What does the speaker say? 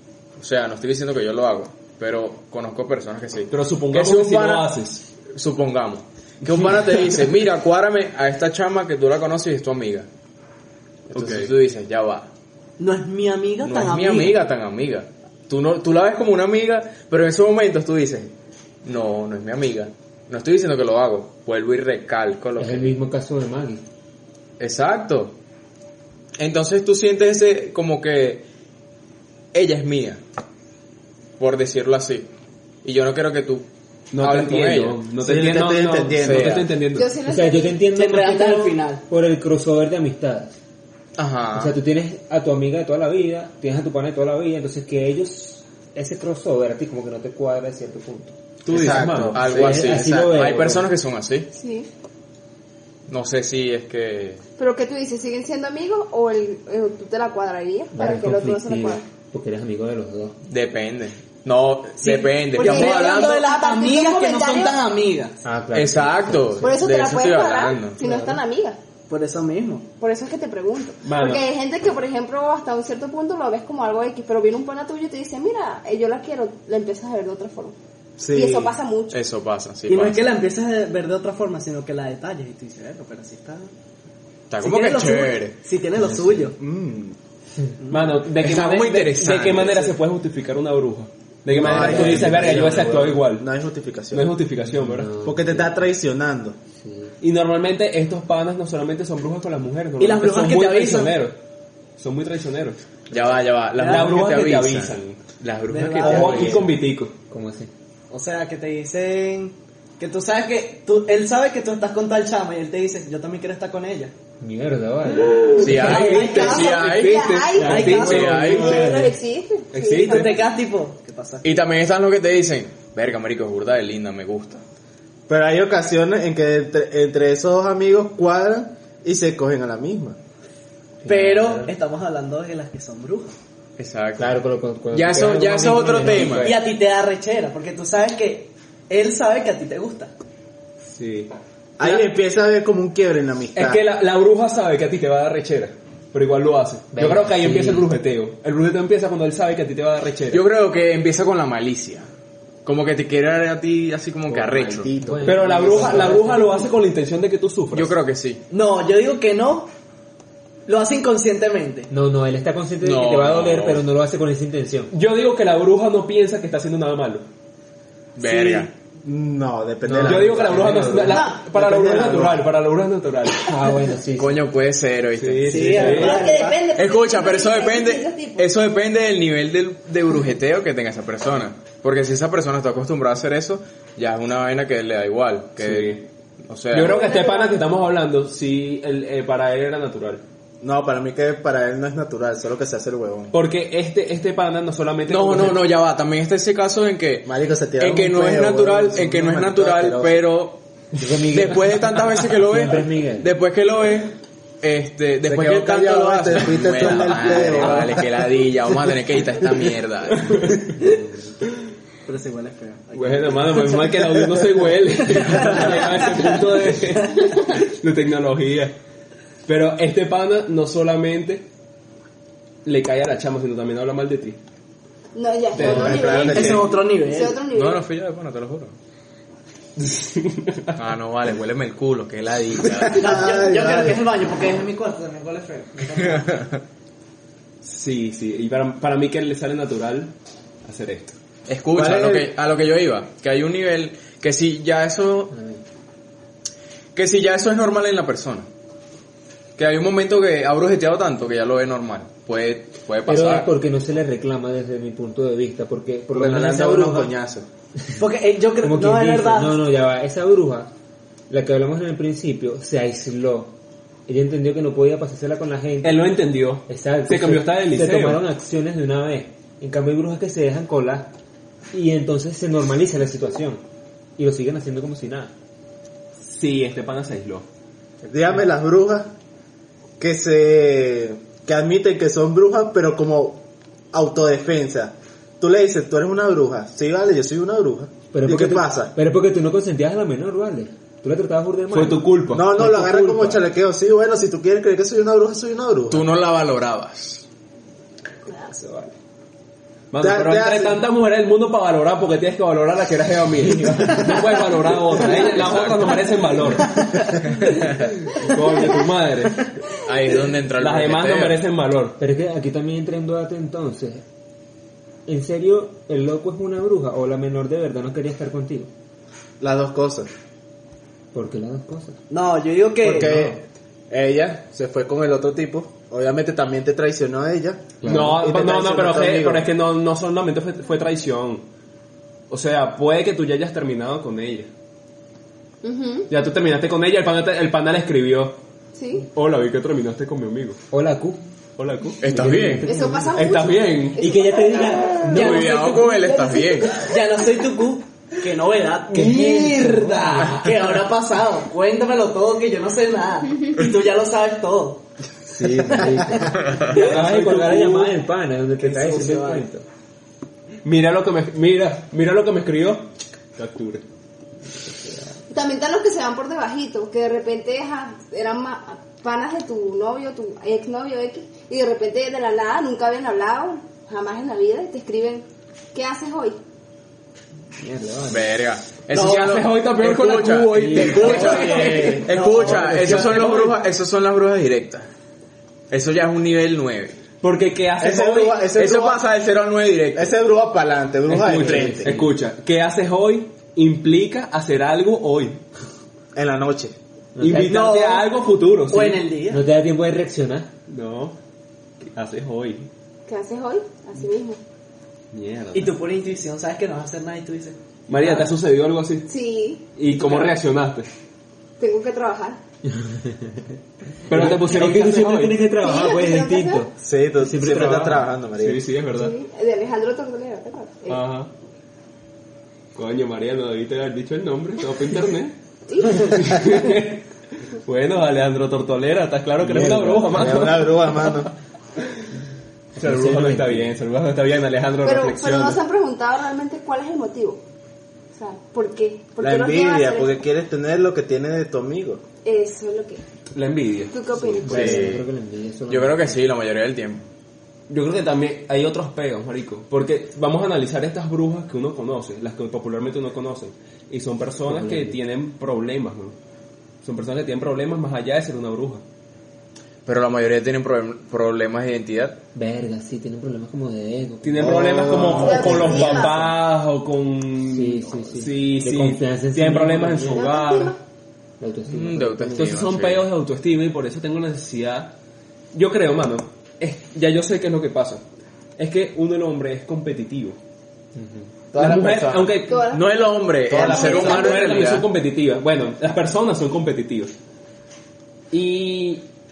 o sea, no estoy diciendo que yo lo hago, pero conozco personas que sí. Pero supongamos Que si que, un si pana- lo haces. Supongamos. Que un pana te dice, mira, cuádrame a esta chama que tú la conoces y es tu amiga. Entonces Ok. tú dices, ya va. No es mi amiga No tan es mi amiga tan amiga. Tú, no, tú la ves como una amiga, pero en esos momentos tú dices, no, no es mi amiga. No estoy diciendo que lo hago. Vuelvo y recalco lo Es que el mismo caso de Maggie. Exacto. Entonces tú sientes ese como que ella es mía, por decirlo así. Y yo no quiero que tú No te hables con entiendo. ella. No Sí, te no te entiendo. estoy no, entendiendo. No te estoy entendiendo. Yo sí lo O sea, yo te entendí. entiendo Siempre más que hasta el todo final. por el crossover de amistades. Ajá. O Ah. sea, tú tienes a tu amiga de toda la vida, tienes a tu pana de toda la vida, entonces que ellos, ese crossover a ti como que no te cuadra a cierto punto. Tú dices, Exacto. mano. algo sí, así. así lo exacto. veo, Hay personas bro. que son así. Sí. No sé si es que... Pero ¿qué tú dices? ¿Siguen siendo amigos o el, el- tú te la cuadrarías para Es que el otro no se la conflictivo, cuadre? porque eres amigo de los dos. Depende. No, depende. porque Estamos yo- hablando... de las Aparte, amigas un que no son comentario- tan amigas. Ah, Exacto. Por eso de te la eso puedes estoy cuadrar hablando. si no es tan amiga. Por eso mismo. Por eso es que te pregunto. Mano. Porque hay gente que, por ejemplo, hasta un cierto punto lo ves como algo X, pero viene un pana tuyo y te dice, mira, eh, yo la quiero, la empiezas a ver de otra forma. Sí. Y eso pasa mucho. Eso pasa, sí y no pasa. es que la empieces a ver de otra forma, sino que la detalles. Y tú dices, "Verga, pero si está... Está si como tiene que lo suyo. chévere. Si tiene lo suyo. Mm. Mano, ¿de qué, Está manera, muy de- de, interesante, qué manera sí. se puede justificar una bruja? ¿De qué No, manera no, tú no, dices, no, verga, yo no, hubiese actuado igual? No hay No es justificación. justificación, ¿verdad? Porque te está traicionando. Y normalmente estos panas no solamente son brujas con las mujeres, Y las normalmente brujas son que muy te avisan. traicioneros. Son muy traicioneros. Ya va, ya va. Las Las brujas que te brujas que te avisan. Las brujas que te ¿Verdad? Ah, Ojo aquí avisan. con Vitico. ¿Cómo así? O sea, que te dicen... Que tú sabes que... Tú, él sabe que tú estás con tal chama y él te dice, yo también quiero estar con ella. Mierda, vale. Sí hay, viste, Eh, sí hay. Ay, Hay ay, sí hay. Sí, pero existe. Sí. Existe. Y te quedas tipo, ¿qué pasa? Y también están los que te dicen, verga, marico, es burda de linda, me gusta. Pero hay ocasiones en que entre, entre esos amigos cuadran y se cogen a la misma. Pero estamos hablando de las que son brujas. Exacto. Claro, pero con, con- Ya eso, con- ya eso es otro tema. Y a ti te da rechera, porque tú sabes que él sabe que a ti te gusta. Sí. Ahí La- empieza a ver como un quiebre en la amistad. Es que la, la bruja sabe que a ti te va a dar rechera, pero igual lo hace. Yo Venga, creo que ahí sí. empieza el brujeteo. El brujeteo empieza cuando él sabe que a ti te va a dar rechera. Yo creo que empieza con la malicia. Como que te quiere dar a ti así como que arrecho. Maldito. Bueno, pero la bueno, bruja, eso- la bruja lo hace con la intención de que tú sufras. Yo creo que sí. No, yo digo que no. Lo hace inconscientemente. No, no, él está consciente de No, que te va a doler, no. pero no lo hace con esa intención. Yo digo que la bruja no piensa que está haciendo nada malo. Verga. No, depende de la Yo digo que la bruja no, amistad. la- la- para la bruja depende es de la natural, para la bruja es natural. Ah, bueno, sí. Coño, puede ser, oíste. Sí, sí, sí. Pero es que depende. porque Escucha, pero eso hay depende, distintos tipos. eso depende del nivel del- de brujeteo que tenga esa persona. Porque si esa persona está acostumbrada a hacer eso, ya es una vaina que le da igual. Que, O sea, Yo creo que este pana que estamos hablando, sí, el, eh, para él era natural. No, para mí que para él no es natural, solo que se hace el huevón. Porque este, este pana no solamente... no, no, no, ya va. También está ese caso en que, Marico, se tira en que no es natural, en que no es natural, pero después de tantas veces que lo ves, Siempre es Miguel. después que lo ves, este, después quedó que tanto callado, lo te haces, fuiste tú en Bueno, el madre, pleo. vale, que ladilla, vamos a tener que editar esta mierda. Pero si igual es feo. Güey, hermano, menos mal que el audio no se huele. a ese punto de, de tecnología. Pero este pana no solamente le cae a la chama, sino también habla mal de ti. No, ya, Pero, otro claro, nivel. Ese es otro nivel. Ese es otro nivel. No, no fui yo de pana, te lo juro. Ah, no vale, huéleme el culo, que ladilla. Yo, yo- yo Ay, creo vale. que es el baño, porque es en mi cuarto, también cuál es feo. Sí, sí. Y para, para mí que le sale natural hacer esto. Escucha, ¿Cuál a es lo, el- que, a lo que yo iba, que hay un nivel que si ya eso que si ya eso es normal en la persona. Que hay un momento que ha brujeteado tanto que ya lo ve normal. Puede puede Pero es pasar. porque no se le reclama desde mi punto de vista, porque por lo Bueno, le menos han esa dado unos bruja, coñazos. Porque eh, yo creo como que quien no es dice, verdad. no, no, ya va, esa bruja, la que hablamos en el principio, se aisló. Ella entendió que no podía pasársela con la gente. Él lo entendió. Exacto. Se cambió hasta del Se liceo. tomaron acciones de una vez. En cambio hay brujas que se dejan colar y entonces se normaliza la situación y lo siguen haciendo como si nada. Sí, este pana se aisló. Dígame las brujas que se que admiten que son brujas, pero como autodefensa. Tú le dices, tú eres una bruja. Sí, vale, yo soy una bruja. Pero es ¿Y porque qué tú- pasa? Pero es porque tú no consentías a la menor, ¿vale? Tú la tratabas burda de mal. Fue tu culpa. No, no, es lo tu agarran como culpa. chalequeo. Sí, bueno, si tú quieres creer que soy una bruja, soy una bruja. Tú no la valorabas. Mano, Te- pero te entre hace- tantas mujeres del mundo para valorar, porque tienes que valorar la que eres jeva mía. No puedes valorar otra. Ella- Las otras no merecen valor. Coño, tu madre. Ahí es donde entra el Las demás no boqueteo. merecen valor. Pero es que aquí también entra en debate entonces. ¿En serio el loco es una bruja o la menor de verdad no quería estar contigo? Las dos cosas. Porque las dos cosas. No, yo digo que. Porque ella se fue con el otro tipo. Obviamente también te traicionó a ella. No, Y no, no, te traicionó pero, a tu que- amigo. pero es que no, no solamente fue, fue traición. O sea, puede que tú ya hayas terminado con ella. Ujú, Ya tú terminaste con ella, el pana, te- el pana le escribió. Sí. Hola, vi que terminaste con mi amigo. Hola, Q. Hola, Q. Estás bien. Eso pasa mucho. ¿Estás bien? Eso Y que ella te pasa diga, Cuidado con él, estás bien. Ya no soy tu cu. ¡Qué novedad! Qué ¡Mierda! ¿Qué habrá pasado? Cuéntamelo todo que yo no sé nada. Y tú ya lo sabes todo. Sí, Acabas de colgar la llamada del pana donde te está diciendo el cuento. Mira lo que me mira, mira lo que me escribió. Capture. También están los que se van por debajito, que de repente ajá, eran ma- panas de tu novio, tu exnovio X, y de repente de la nada nunca habían hablado, jamás en la vida, y te escriben, ¿qué haces hoy? Verga. Eso No, sí es haces lo- hoy está peor con la Escucha, Q hoy. Escucha, No, escucha. no, Esos son los brujas, esos son las brujas directas. Eso ya es un nivel 9. Porque qué haces Ese hoy? bruja- ese Eso bruja- pasa del 0 al 9 directo. Ese es bruja para adelante, bruja de escucha, frente. escucha, ¿qué haces hoy? Implica hacer algo hoy. En la noche. Invitarte no. a algo futuro. ¿sí? O en el día. No te da tiempo de reaccionar. No. ¿Qué haces hoy? ¿Qué haces hoy? Así mismo. Mierda. Y tú por intuición sabes que no vas a hacer nada y tú dices. María, ¿te ha sucedido algo así? Sí, ¿Y cómo reaccionaste? tengo que trabajar. Pero te pusieron Es que que tú haces siempre tienes hoy. que trabajar, Sí, pues es tengo que distinto. hacer. Sí, tú siempre, trabaja. estás trabajando, María. Sí, sí, es verdad. Sí, de Alejandro Tortolero, ¿te acuerdas? Eh, Ah. Ajá. Coño, María, no debiste haber dicho el nombre, todo por internet. Eh, sí. bueno, Alejandro Tortolera, estás claro que eres una bruja, Es mano. una bruja, mano. Ser bruja no está bien, ser bruja no está bien, Alejandro, pero, pero reflexiona. no se han preguntado realmente cuál es el motivo. O sea, ¿por qué? ¿Por La qué los lleva a envidia, hacer porque quieres tener lo que tiene de tu amigo. Eso es lo que... La envidia. ¿Tú qué opinas? Bueno, Pues, yo creo que la envidia es solo- Yo creo que sí, la mayoría del tiempo. Yo creo que también hay otros pegas, marico. Porque vamos a analizar estas brujas que uno conoce, las que popularmente uno conoce. Y son personas que tienen problemas, ¿no? Son personas que tienen problemas más allá de ser una bruja. Pero la mayoría tienen problem- problemas de identidad. Verga, sí, tienen problemas como de ego. Tienen Oh. problemas como La o con los autoestima. papás o con... Sí, sí, sí. Sí, De sí. confianza en sí Tienen mismo problemas en su también. hogar. La autoestima. Mm, de autoestima. Entonces son sí. peos de autoestima y por eso tengo la necesidad. Yo creo, mano, es- ya yo sé qué es lo que pasa. Es que uno el hombre es competitivo. Todas Las las mujeres, personas. aunque Todas No el hombre, todas el las ser personas humano en también son realidad. competitivas. Bueno, las personas son competitivas. Y